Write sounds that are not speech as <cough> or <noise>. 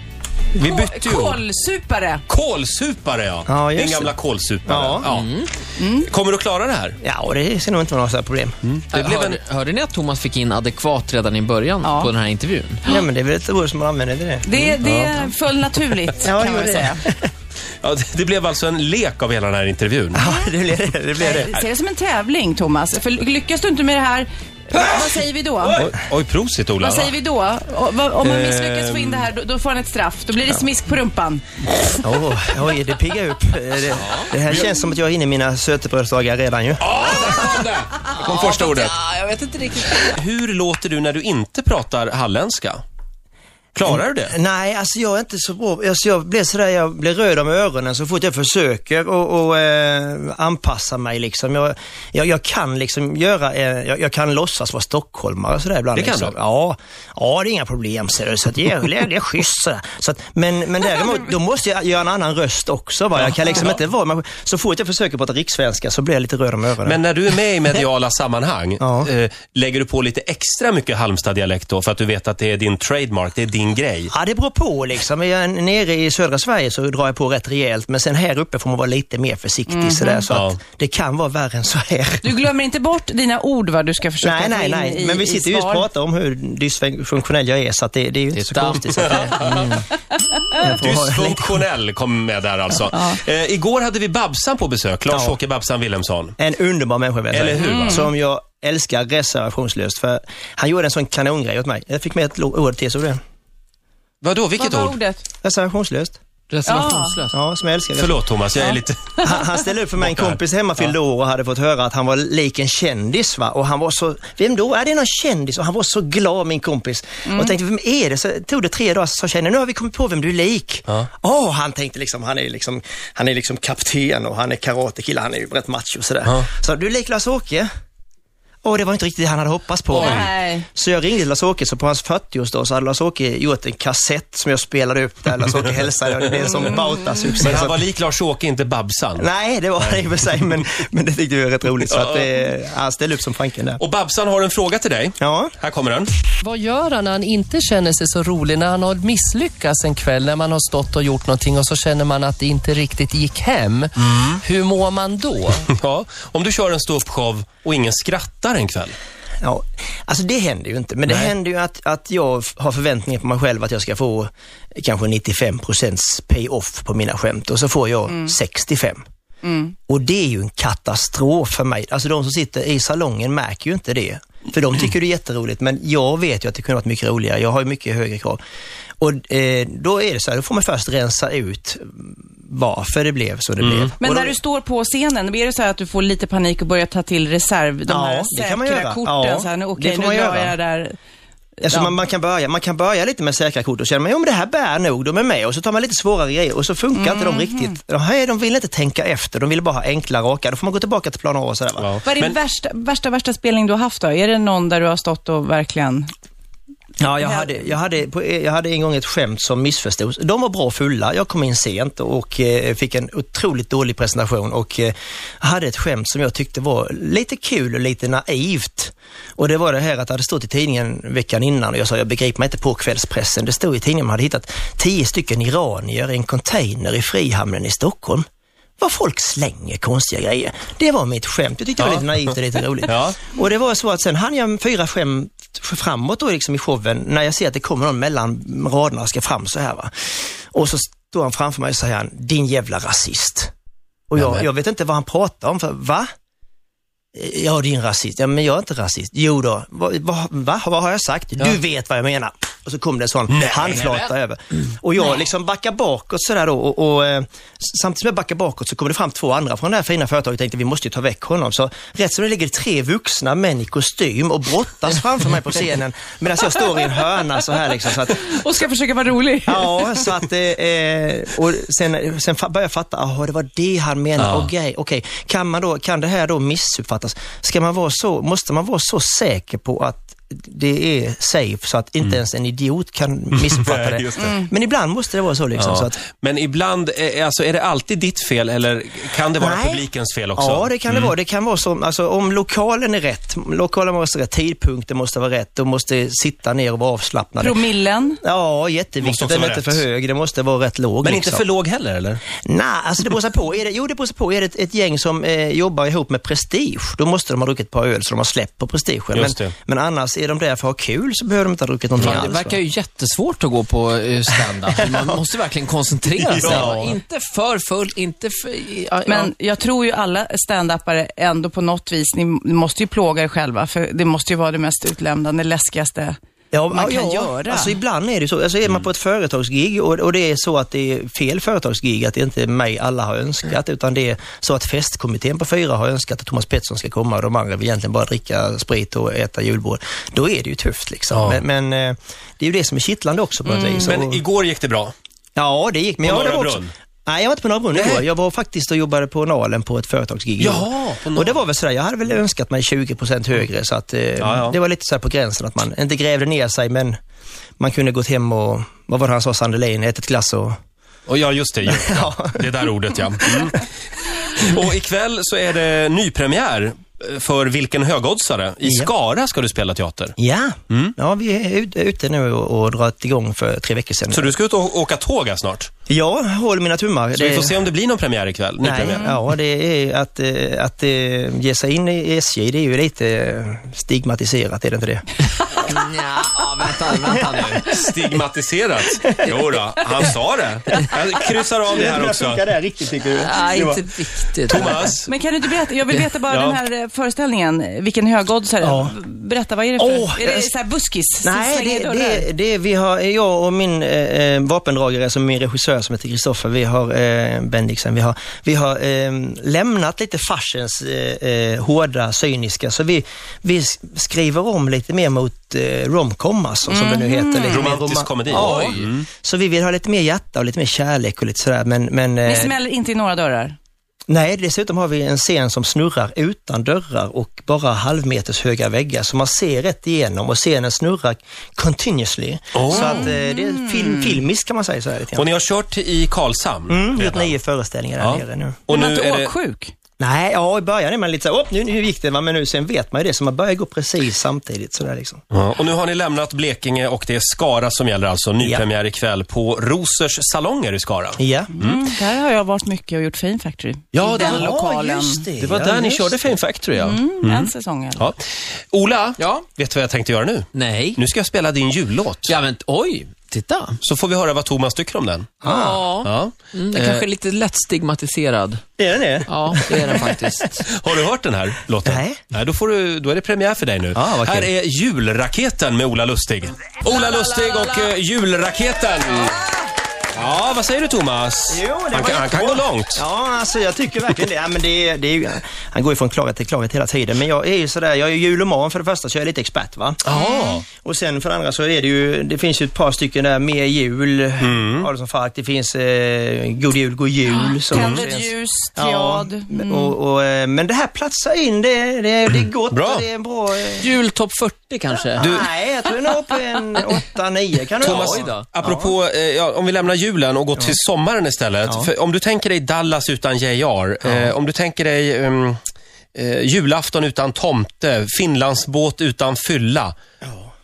Vi Ko- bytte ju ord. Kolsupare. Kålsupare, ja. Ja, just Den det. gamla kålsuparen. Ja. Mm. Kommer du klara det här? Ja, och det ser nog inte vara några sådana problem. Mm. Det blev en... Hör, hörde ni att Thomas fick in adekvat redan i början Ja. på den här intervjun? Ja, men det är väl ett ord som man använder till det. Det, det föll naturligt Mm, <laughs> Ja, kan man gjorde det. säga. ja, det- det blev alltså en lek av hela den här intervjun. Ja, det blir det. det, blir det. Se det som en tävling Thomas. För lyckas du inte med det här, vad säger vi då? Oj, oj prosit, Ola. Vad säger vi då? Och vad- Om man misslyckas Eh, Ehm. få in det här, då, då får han ett straff. Då blir det smisk på rumpan. Åh, oj, det piggar upp. Det, det här känns som att jag är inne i mina sötebrödsdagar redan ju. Ja, där kom det! Där kom första ordet. jag vet inte riktigt. Hur låter du när du inte pratar halländska? Klarar du det? Nej, alltså jag är inte så bra. Alltså jag blir sådär, jag blir röd om öronen så fort jag försöker och, och eh, anpassa mig liksom. Jag, jag, jag kan liksom göra, eh, jag, jag kan låtsas vara stockholmare och sådär ibland. Det kan liksom. du? Ja, ja, det är inga problem ser du. Så att jag, jag, jag är schysst sådär. Så att, men, men däremot, då måste jag göra en annan röst också. Va? Jag kan liksom inte vara, man- så fort jag försöker prata rikssvenska så blir jag lite röd om öronen. Men när du är med i <laughs> mediala sammanhang, Ja. eh, lägger du på lite extra mycket Halmstad-dialekt då för att du vet att det är din trademark, det är din grej? Ja, det beror på liksom. Är jag nere i södra Sverige så drar jag på rätt rejält, men sen här uppe får man vara lite mer försiktig sådär, så Ja. att det kan vara värre än så här. Mhm. Du glömmer inte bort dina ord vad du ska försöka Nej, få nej, in nej, I, men vi sitter ju i och svar. pratar om hur dysfunktionell jag är, så att det, det är ju inte är så damp. konstigt. Så att <laughs> det, mm, jag får ha det lite. Dysfunktionell kom med där alltså. Eh, igår hade vi Babsan på besök, Lars-Åke Babsan Wilhelmsson. En underbar människa, vill jag säga. Eller hur, Mm. va? Som jag älskar reservationslöst, för han gjorde en sån kanongrej åt mig. Jag fick med ett lo- ord till, så det. Vadå, Vad vilket var ord? ordet? Reservationslöst. Reservationslöst. Ja, som jag älskar. Förlåt Thomas, jag är lite... Han, han ställde upp för mig, en kompis hemma fyllde år och hade fått höra att han var lik en kändis va. Och han var så, vem då? Är det någon kändis? Och han var så glad min kompis. Mm. Och tänkte, vem är det? Så tog det tre dagar så sa tjejen, nu har vi kommit på vem du är lik. Åh, han tänkte liksom, han är liksom, han är liksom kapten och han är karatekille, han är ju rätt macho och sådär. Så du är lik Lars-Åke. Åh, och det var inte riktigt det han hade hoppats på. Nej. Så jag ringde Lars-Åke, så på hans 40-årsdag så hade Lars-Åke gjort en kassett som jag spelade upp där Lars-Åke hälsade. och Det är <laughs> en sån bautasuccé. Men så- han var lik Lars-Åke, inte Babsan. Nej, det var det i och för sig, men, men det tyckte vi var rätt roligt. Så att, eh, han ställde upp som Franken där. Och Babsan har en fråga till dig. Ja. Här kommer den. <laughs> Vad gör han när han inte känner sig så rolig? När han har misslyckats en kväll, när man har stått och gjort någonting och så känner man att det inte riktigt gick hem. Mm. Hur mår man då? Ja, om du kör en ståuppshow och ingen skrattar en kväll. Ja, alltså det händer ju inte, men det Nej. händer ju att, att jag f- har förväntningar på mig själv att jag ska få kanske 95 pay-off på mina skämt och så får jag 65. Och det är ju en katastrof för mig. Alltså de som sitter i salongen märker ju inte det. För de tycker det är jätteroligt, men jag vet ju att det kunde varit mycket roligare. Jag har ju mycket högre krav. Och eh, då är det så här, då får man först rensa ut varför det blev så det blev. Men Och då- när du står på scenen, är det så här att du får lite panik och börjar ta till reserv, de Ja, här det kan man säkra göra. korten? Ja, så här, nu, det okej, får nu man drar göra. jag där. Alltså Ja. man, man, kan börja, man kan börja lite med säkra kort och känna, men, jo, men det här bär nog, de är med. Och så tar man lite svårare grejer och så funkar inte de riktigt. De, här, de vill inte tänka efter, de vill bara ha enkla, raka. Då får man gå tillbaka till plan A och sådär. Va? Ja. Vad är din Men- värsta, värsta, värsta spelning du har haft då? Är det någon där du har stått och verkligen... Ja, jag hade, jag, hade, på- jag hade en gång ett skämt som missförstods. De var bra fulla, jag kom in sent och eh, fick en otroligt dålig presentation och eh, hade ett skämt som jag tyckte var lite kul och lite naivt. Och det var det här att det hade stått i tidningen veckan innan och jag sa jag begriper mig inte på kvällspressen. Det stod i tidningen man hade hittat tio stycken iranier i en container i Frihamnen i Stockholm. Vad folk slänger konstiga grejer. Det var mitt skämt. Jag tyckte det var Ja. lite naivt och lite roligt. <laughs> Ja. Och det var så att sen hann jag fyra skämt framåt då liksom i showen när jag ser att det kommer någon mellan raderna och ska fram så här va. Och så står han framför mig och säger han, din jävla rasist. Och jag, jag vet inte vad han pratar om, för va? Ja, din rasist. Ja, men jag är inte rasist. Jo då. Va, va, va? Vad har jag sagt? Du vet vad jag menar. Och så kom det en sån handflata över. Och jag liksom backar bakåt sådär då och, och eh, s- samtidigt som jag backar bakåt så kommer det fram två andra från det här fina företaget och tänkte vi måste ju ta väck honom. Så rätt som det ligger det tre vuxna män i kostym och brottas framför mig på scenen medan jag står i en hörna så här liksom. Så att, Och ska försöka vara rolig? Ja, så att... eh, Eh, och sen, sen fa- började jag fatta, aha, det var det han menade. Ja. Okej, okej. Kan, man då, kan det här då missuppfattas? Ska man vara så, måste man vara så säker på att det är safe så att inte ens en idiot kan missuppfatta Mm. <laughs> Nej, det. Mm. just det. Men ibland måste det vara så liksom. Så Ja. att, Men ibland, eh, alltså är det alltid ditt fel eller kan det vara Nej. publikens fel också? Mm. Ja, det kan det vara. Det kan vara så, alltså, om lokalen är rätt, lokalen måste vara rätt, tidpunkten måste vara rätt, de måste sitta ner och vara avslappnade. Promillen? Ja, Måste jätteviktigt. också Den är vara inte rätt. för hög, den måste vara rätt låg. Men liksom. inte för låg heller, eller? Nej, alltså det beror sig på. Är det, jo, det beror sig på. Är det ett, ett gäng som eh, jobbar ihop med prestige, då måste de ha druckit ett par öl så de har släppt på prestigen. Men, Just det. men annars, är de där för att ha kul så behöver de inte ha druckit någonting Fan, det alls. va? verkar ju jättesvårt att gå på <laughs> eh, stand-up. Man måste verkligen koncentrera sig. Ja. Inte för full, inte för... Ja, Men jag tror ju alla standupare ändå på något vis, ni måste ju plåga er själva, för det måste ju vara det mest utlämnande, läskigaste. Ja, man ja, kan ja. göra. Alltså ibland är det så. Alltså är man på ett företagsgig och, och det är så att det är fel företagsgig, att det inte är mig alla har önskat, utan det är så att festkommittén på fyra har önskat att Thomas Pettersson ska komma och de andra vill egentligen bara dricka sprit och äta julbord. Då är det ju tufft liksom. Ja. Men, men eh, det är ju det som är kittlande också på något vis. Men Och- igår gick det bra. Ja, det gick. Men På jag, det Norra var också, Brunn? Nej, jag var inte på Norra Brunn igår. Jag var faktiskt och jobbade på Nalen på ett företagsgig. igår. Jaha, på och det var väl sådär, jag hade väl önskat mig 20% högre så att eh, ja. det var lite sådär på gränsen att man inte grävde ner sig men man kunde gått hem och, vad var det han sa, Sandelin, ätit glass och... Och ja, just det. Just, <laughs> ja. Det där ordet, ja. Mm. <laughs> Och ikväll så är det nypremiär eh, för Vilken högoddsare? I Ja. Skara ska du spela teater. Ja, ja vi är ut- ute nu och, och dragit igång för tre veckor sedan. Så du ska ut och åka tåg här snart. Ja, håll mina tummar. Så vi får se om det blir någon premiär ikväll. <laughs> Nej, Nypremiär. ja, det är att, eh, att eh, ge sig in i SJ, det är ju lite eh, stigmatiserat, är det inte det? Nja, ja, vänta, vänta nu. Stigmatiserat. Jo då, han sa det. Jag kryssar av det här också. det riktigt, tycker du? Nej, inte riktigt. Thomas, Men kan du inte berätta, jag vill veta bara Ja. den här eh, föreställningen, eh, vilken högoddsare. Ja. Berätta, vad är det för? Åh, är det jag- så här buskis? Nej, Slänger det, dörrar? det, det vi har, jag och min eh, eh, vapendragare, som min regissör som heter Kristoffer, vi har eh, Bendixen, vi har, vi har eh, lämnat lite farsens eh, eh, hårda, cyniska, så vi, vi s- skriver om lite mer mot eh, romcom alltså, som det nu heter. Lite mer romantisk roma- komedi. Mm. Ja, Oj. så vi vill ha lite mer hjärta och lite mer kärlek och lite sådär, men... men Ni eh, smäller inte i några dörrar? Nej, dessutom har vi en scen som snurrar utan dörrar och bara halvmeters höga väggar, så man ser rätt igenom och scenen snurrar continuously. Oh. Så att eh, det Mm. är film, filmiskt kan man säga så här lite Och grann. ni har kört i Karlshamn? Mm, gjort redan. nio föreställningar där Ja. nere nu. Och men man nu inte är det... åksjuk? Nej, ja i början är man lite så här, "Åh, nu, nu gick det va, men nu sen vet man ju det, så man börjar gå precis samtidigt sådär liksom. Ja, och nu har ni lämnat Blekinge och det är Skara som gäller alltså. Nypremiär ikväll på Rosers salonger i Skara. Ja. Mm. Där har jag varit mycket och gjort Fame Factory. Ja, I den det- lokalen. Det var där ni körde Fame Factory, ja. Mm, En säsong eller? ja. Ola, Ja. vet du vad jag tänkte göra nu? Nej. Nu ska jag spela din jullåt. Ja, men oj, titta. Så får vi höra vad Thomas tycker om den. Ah. Ja. Ja. Mm, den kanske är lite lätt stigmatiserad. Det är det. Ja, det är den faktiskt. <laughs> Har du hört den här låten? Nej. Nej då, får du, då är det premiär för dig nu. Ah, vad kul. här är julraketen med Ola Lustig. Ola Lustig och eh, julraketen. Ja, vad säger du Thomas? Ah. Jo, det han, var kan, han kan gå jättebra. långt. Ja, alltså jag tycker verkligen det. Ja, men det, är- det är ju, han går ju från klarhet till klarhet hela tiden. Men jag är ju sådär, jag är ju juloman för det första, så jag är lite expert va. Ja. Och sen för det andra så är det ju, det finns ju ett par stycken där, Mer jul, Mm. Adolfsson Falk, det finns eh, God jul, God jul. som Tänd känns- ett ljus, triad. Mm. men- och, och, eh, men det här platsar in, det, det, det är gott Mm. Bra. och det är en bra... eh, Jultopp 40 kanske? Nej, jag tror den är uppe i en 8-9 kan det Thomas, vara. apropå, eh, ja, om vi lämnar julen och går till sommaren istället. För om du tänker dig Dallas utan JR, eh, om du tänker dig ehm, eh, julafton utan tomte, Finlandsbåt utan fylla,